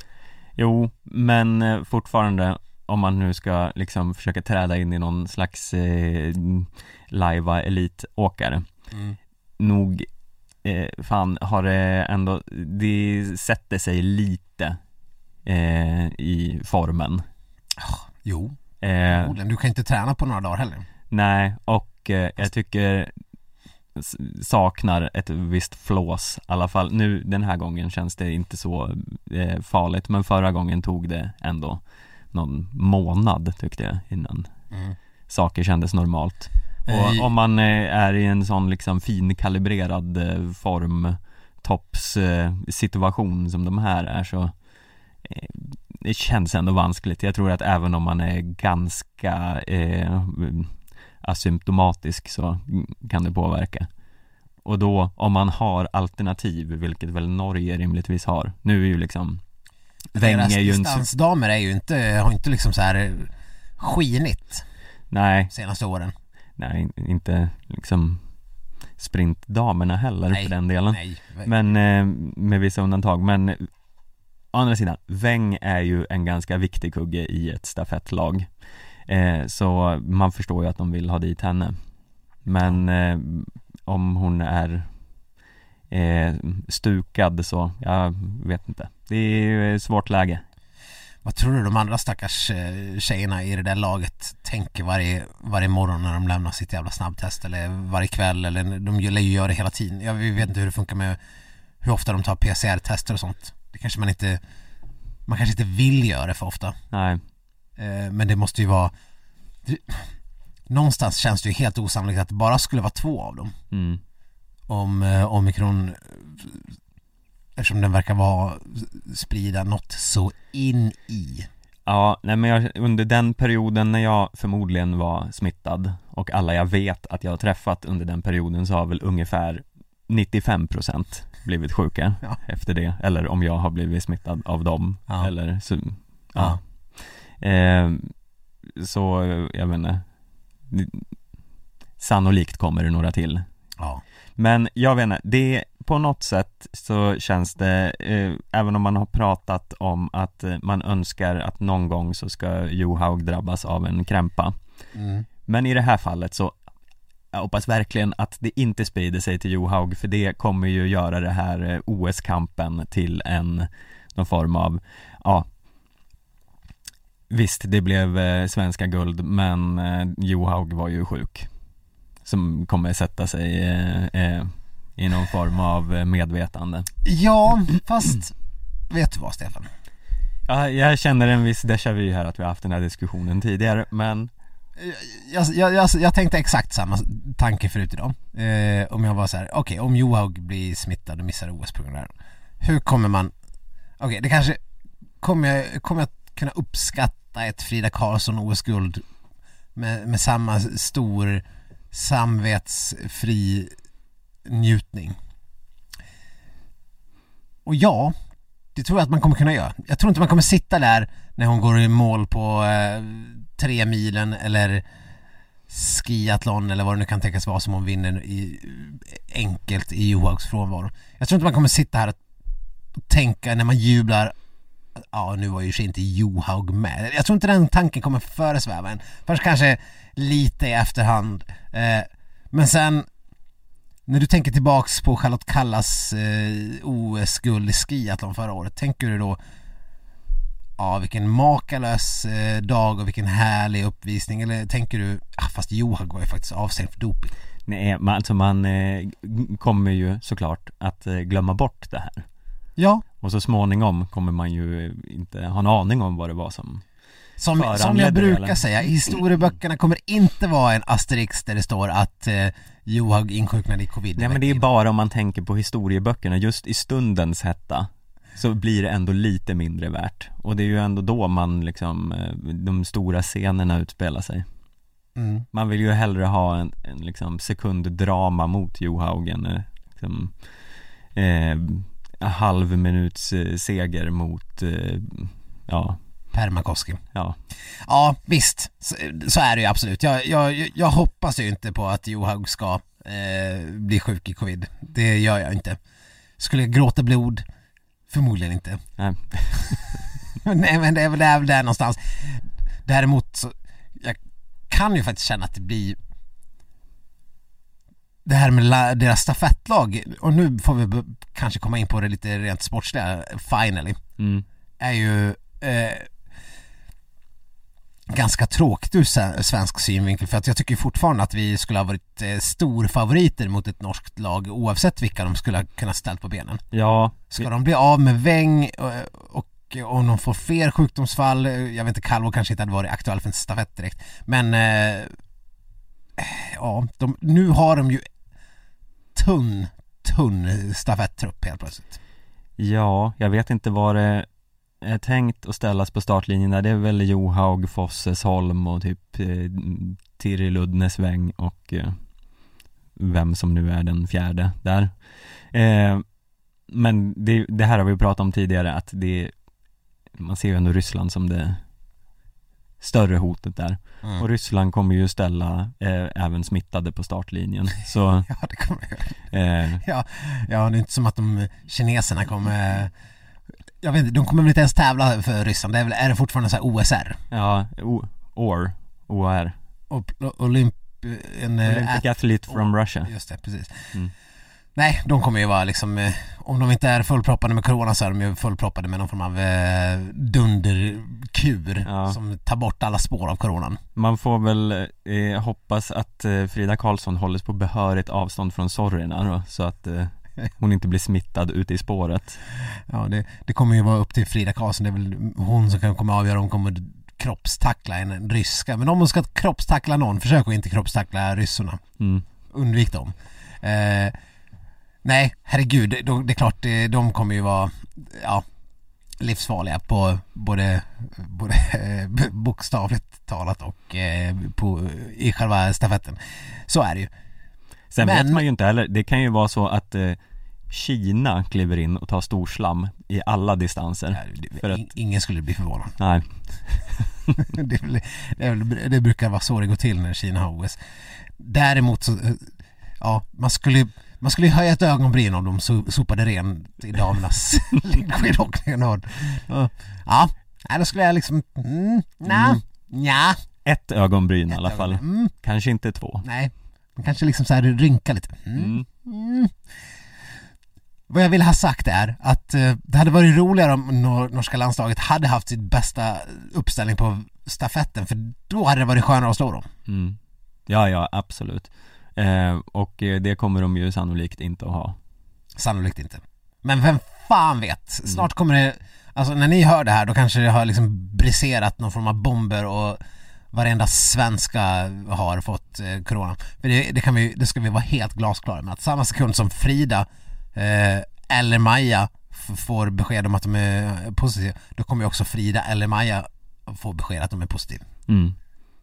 Jo, men eh, fortfarande om man nu ska liksom försöka träda in i någon slags eh, lajva elitåkare Mm. Nog, eh, fan har det ändå, det sätter sig lite eh, i formen Jo, eh, förmodligen. Du kan inte träna på några dagar heller. Nej, och eh, jag tycker s- saknar ett visst flås i alla fall. Nu den här gången känns det inte så eh, farligt men förra gången tog det ändå någon månad tyckte jag innan Mm. saker kändes normalt. Eh, Och om man eh, är i en sån liksom finkalibrerad eh, form topps, eh, situation som de här är så eh, det känns ändå vanskligt. Jag tror att även om man är ganska eh, asymptomatisk så kan det påverka. Och då om man har alternativ, vilket väl Norge rimligtvis har. Nu är ju liksom Weng Deras är ju en... distansdamer är ju inte, har inte liksom så här eh, skinit Nej, de senaste åren. nej, in- inte liksom sprintdamerna heller Nej, för den delen. Nej. Men eh, med vissa undantag, men eh, å andra sidan, Weng är ju en ganska viktig kugge i ett stafettlag eh, Så man förstår ju att de vill ha dit henne Men eh, om hon är eh, stukad så, jag vet inte Det är ju ett svårt läge Vad tror du de andra stackars eh, tjejerna i det där laget tänker varje, varje morgon när de lämnar sitt jävla snabbtest eller varje kväll eller de lär ju göra det hela tiden. Jag vet inte hur det funkar med hur ofta de tar PCR-tester och sånt. Det kanske man inte, man kanske inte vill göra det för ofta. Nej, Eh, Men det måste ju vara det- Någonstans känns det ju helt osannolikt att det bara skulle vara två av dem mm, om eh, omikron eh, eftersom den verkar vara sprida något så in i. Ja, nej men jag, under den perioden när jag förmodligen var smittad och alla jag vet att jag har träffat under den perioden så har väl ungefär 95% blivit sjuka Ja. efter det, eller om jag har blivit smittad av dem Ja. eller så, ja. Eh, så eh, jag vet inte Sannolikt kommer det några till Ja. men jag vet inte, det, på något sätt så känns det, eh, även om man har pratat om att eh, man önskar att någon gång så ska Johaug drabbas av en krämpa. Mm. Men i det här fallet så, jag hoppas verkligen att det inte sprider sig till Johaug för det kommer ju göra det här eh, OS-kampen till en, någon form av, ja, Visst, det blev eh, svenska guld, men eh, Johaug var ju sjuk. som kommer sätta sig eh, eh, i någon form av eh, medvetande. Ja, fast vet du vad Stefan? Ja, jag känner en viss déjà vu här att vi har haft den här diskussionen tidigare, men Jag, jag, jag, jag tänkte exakt samma tanke förut idag. Eh, om jag var så här, okej om Johaug blir smittad och missar OS på grund av det här. Hur kommer man, okej det kanske, kommer jag, kommer jag kunna uppskatta ett Frida Karlsson OS-guld med, med samma stor samvetsfri njutning? Och ja, det tror jag att man kommer kunna göra. Jag tror inte man kommer sitta där när hon går i mål på eh, tre milen eller skiathlon eller vad det nu kan tänkas vara som hon vinner i, enkelt i Johaugs frånvaro. Jag tror inte man kommer sitta här och tänka när man jublar Ja, nu var ju i och för sig inte Johaug med. Jag tror inte den tanken kommer föresväva en. Först kanske lite i efterhand. Eh, men sen när du tänker tillbaks på Charlotte Kallas eh, OS-guld i skiathlon förra året, tänker du då Ja, vilken makalös eh, dag och vilken härlig uppvisning eller tänker du, ah, fast Johan går ju faktiskt avstängd för doping. nej, man, alltså man eh, kommer ju såklart att eh, glömma bort det här. Ja, Och så småningom kommer man ju eh, inte ha en aning om vad det var som som, som Föranleder jag det, brukar eller? säga, historieböckerna kommer inte vara en asterix där det står att eh, Johan insjuknade i covid. Nej men det är bara om man tänker på historieböckerna, just i stundens hetta Så blir det ändå lite mindre värt Och det är ju ändå då man liksom, eh, de stora scenerna utspelar sig mm. Man vill ju hellre ha en, en liksom sekunddrama mot Johaugen eh, liksom, eh, halv minuts eh, seger mot, eh, ja, Permakoski. ja Ja, visst. Så, så är det ju absolut. Jag, jag, jag hoppas ju inte på att Johaug ska eh, bli sjuk i covid. Det gör jag inte. Skulle jag gråta blod? Förmodligen inte. Nej. Nej, men det är väl det är väl där någonstans. Däremot så, jag kan ju faktiskt känna att det blir det här med la, deras stafettlag, och nu får vi b- kanske komma in på det lite rent sportsliga, finally mm. är ju eh, ganska tråkigt ur se- svensk synvinkel för att jag tycker fortfarande att vi skulle ha varit eh, storfavoriter mot ett norskt lag oavsett vilka de skulle ha kunnat ställt på benen. Ja, Ska de bli av med Weng eh, och om de får fler sjukdomsfall, eh, jag vet inte, Kalvo kanske inte hade varit aktuell för en stafett direkt men eh, eh, ja, de, nu har de ju tunn, tunn stafettrupp helt plötsligt. Ja, jag vet inte vad det är tänkt att ställas på startlinjen där. Det är väl Johaug, Fossesholm och typ eh, Tiril Uddnesväng och eh, vem som nu är den fjärde där. Eh, men det, det här har vi ju pratat om tidigare att det man ser ju ändå Ryssland som det större hotet där. Mm. Och Ryssland kommer ju ställa eh, även smittade på startlinjen. Så Ja, det kommer jag eh, Ja, det är inte som att de kineserna kommer jag vet inte, de kommer väl inte ens tävla för Ryssland, det är, väl, är det fortfarande så här OSR? ja, O- OR, OR, Och, olymp... En, eh, Olympic Athlete from Russia. ät- just det, precis. Mm. Nej, de kommer ju vara liksom, eh, om de inte är fullproppade med corona så är de ju fullproppade med någon form av eh, dunderkur Ja. som tar bort alla spår av coronan. Man får väl eh, hoppas att eh, Frida Karlsson hålls på behörigt avstånd från sorgerna då, så att eh, hon inte blir smittad ute i spåret. Ja, det, det kommer ju vara upp till Frida Karlsson, det är väl hon som kan komma avgöra om hon kommer kroppstackla en, en ryska. Men om hon ska kroppstackla någon, försök att inte kroppstackla ryssarna. Mm. undvik dem. Eh, nej, herregud, de, det är klart, eh, de kommer ju vara ja, livsfarliga på både, både eh, b- bokstavligt talat och eh, på, i själva stafetten. Så är det ju. Sen Men- vet man ju inte heller, det kan ju vara så att eh, Kina kliver in och tar storslam i alla distanser. För att- In- Ingen skulle bli förvånad. Nej, det, är väl, det, är väl, det brukar vara så det går till när Kina har OS. Däremot så, eh, ja, man skulle man skulle ju höja ett ögonbryn om de so- sopade rent i damernas längdskidåkning. och- Ja, ja nej, då skulle jag liksom, mm, nej, Mm. nja, ett ögonbryn i alla fall. mm, Kanske inte två. nej. Men kanske liksom så här rynka lite. Mm, Mm. mm. Vad jag vill ha sagt är att eh, det hade varit roligare om nor- norska landslaget hade haft sitt bästa uppställning på stafetten för då hade det varit skönare att slå dem. Mm. Ja, ja, absolut. Eh, och eh, det kommer de ju sannolikt inte att ha. Sannolikt inte. Men vem fan vet? Snart kommer det, alltså när ni hör det här då kanske det har liksom briserat någon form av bomber och varenda svenska har fått eh, corona. För det, det, kan vi, det ska vi vara helt glasklara med att samma sekund som Frida eh, eller Maja f- får besked om att de är positiva, då kommer ju också Frida eller Maja få besked att de är positiva. Mm.